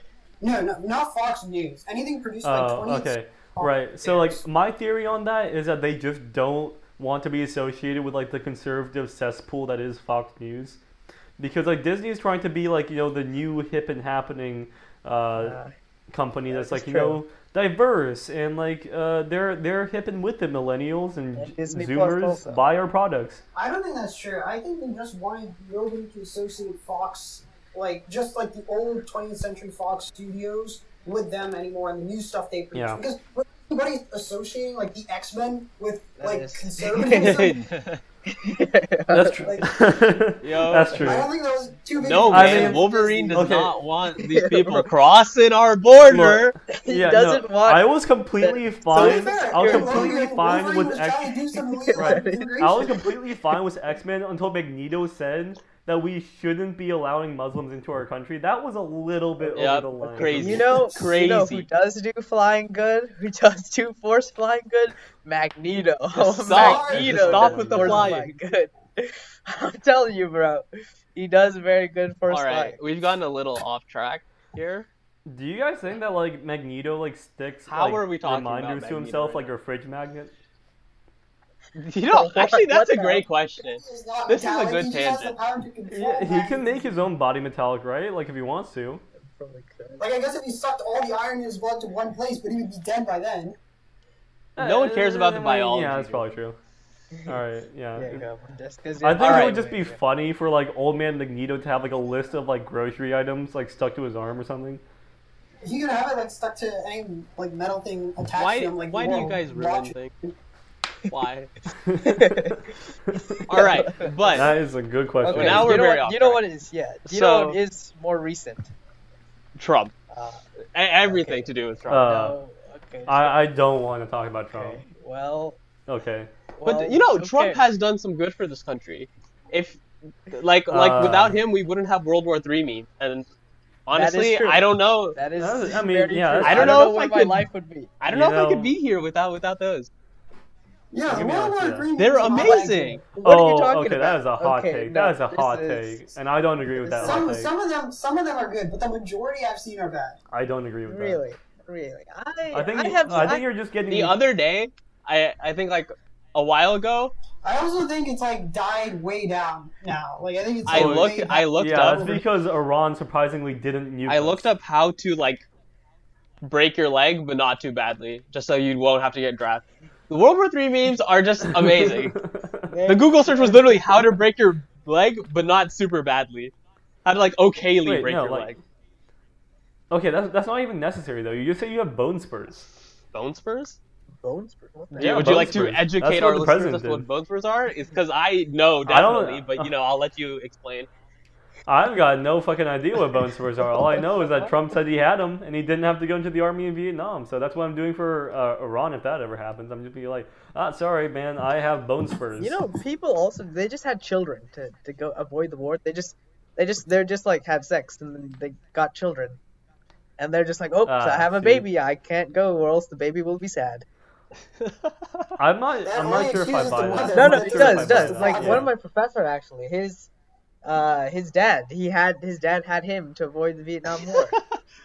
no, no, not Fox News. Anything produced Oh, by 20th okay. Right. So, like, my theory on that is that they just don't want to be associated with like the conservative cesspool that is Fox News, because like Disney is trying to be like you know the new hip and happening uh, Uh, company that's that's like you true. know diverse and like uh, they're they're hip and with the millennials and, And j- Disney Plus also. Zoomers buy our products. I don't think that's true. I think they just wanted nobody to associate Fox, like just like the old 20th Century Fox studios, with them anymore and the new stuff they produce. Yeah. Because with anybody associating like the X Men with That like is- conservatism, That's true. Like- Yo. That's true. I don't think that was too big. No of a I man, mean- Wolverine does Okay. not want these people crossing our border. he yeah, doesn't no, want. I was completely To be fine. fair, I was you're- completely Wolverine- fine Wolverine with was X. trying to do some illegal Right. immigration. I was completely fine with X Men until Magneto said that we shouldn't be allowing Muslims into our country. That was a little bit Yep, over the line. crazy. You know, you know who Crazy. does do flying good? Who does do force flying good? Magneto. Oh, stop- Magneto. stop does with the force flying. good. I'm telling you, bro. He does very good force All right, flying. we've gotten a little off track here. Do you guys think that like Magneto like sticks How like, are we talking about reminders to Magneto himself right like now? a fridge magnet? You know, actually, that's What a the- great question. He's not This is a metallic, good he just has tangent. the power to control Yeah, he that. can make his own body metallic, right? Like if he wants to. Probably could. Like I guess if he sucked all the iron in his blood to one place, but he would be dead by then. No one cares about the Uh, biology, Yeah, that's dude. probably true. All right, yeah. Yeah, yeah, but just 'cause Uh, I you're- think it Alright. would just be funny for like old man Magneto to have like a list of like grocery items like stuck to his arm or something. He could have it like stuck to any like metal thing attached Why? to him. Like why do you whoa, guys ruin watch it. things? Why? that All right, but is a good question. Okay, now you we're know very what, off You know track. what is? Yeah. You know what So- is more recent? Trump. Uh, E- Everything Okay. to do with Trump. Uh, no. Okay. I, I don't want to talk about Trump. okay. Well, Okay. but well, you know, who Trump cares? has done some good for this country. If like like Uh, without him, we wouldn't have World War Three meme. And honestly, true. I don't know. That is. That is- I mean, very yeah, true. that's- I don't know, what if I my could- life would be. I don't You know, if I know- could be here without without those. Yeah, the Give me World that, War yeah. Three They're was not amazing. What oh, are you talking okay. That about? is a hot Okay, take. no, that is a this hot is- take, and I don't agree with this that hot Like, some is- take. some of them some of them are good, but the majority I've seen are bad. I don't agree with Really, really. I, that. I think I you- have. I think you're just getting The other day, I I think like a while ago, I also think it's like died way down now. Like I think it's I like, looked way down. I looked Oh, Yeah, up that's because Iran surprisingly didn't nuke. I looked up how to like break your leg, but not too badly, just so you won't have to get drafted. The World War Three memes are just amazing. the Google search was literally how to break your leg, but not super badly. How to like okayly Wait, break no, your like- leg. okay, that's that's not even necessary though. You just say you have bone spurs. Bone spurs? bones. What the Yeah, Yeah, would you bone like spurs. to educate That's what our the listeners president as to what did. bone spurs are? It's because I know I don't- definitely, but you know, I'll let you explain. I've got no fucking idea what bone spurs are. All I know is that Trump said he had them, and he didn't have to go into the army in Vietnam. So that's what I'm doing for uh, Iran if that ever happens. I'm just be like, ah, sorry, man, I have bone spurs. You know, people also they just had children to, to go avoid the war. They just they just they're just like had sex and then they got children, and they're just like, oh, Ah, I have a see. baby. I can't go, or else the baby will be sad. I'm not. That I'm only not sure if I excuses the buy that. weather. No, I'm no, not it sure if I does, buy does. that. Like Yeah. one of my professor actually, his uh his dad, he had his dad had him to avoid the Vietnam War.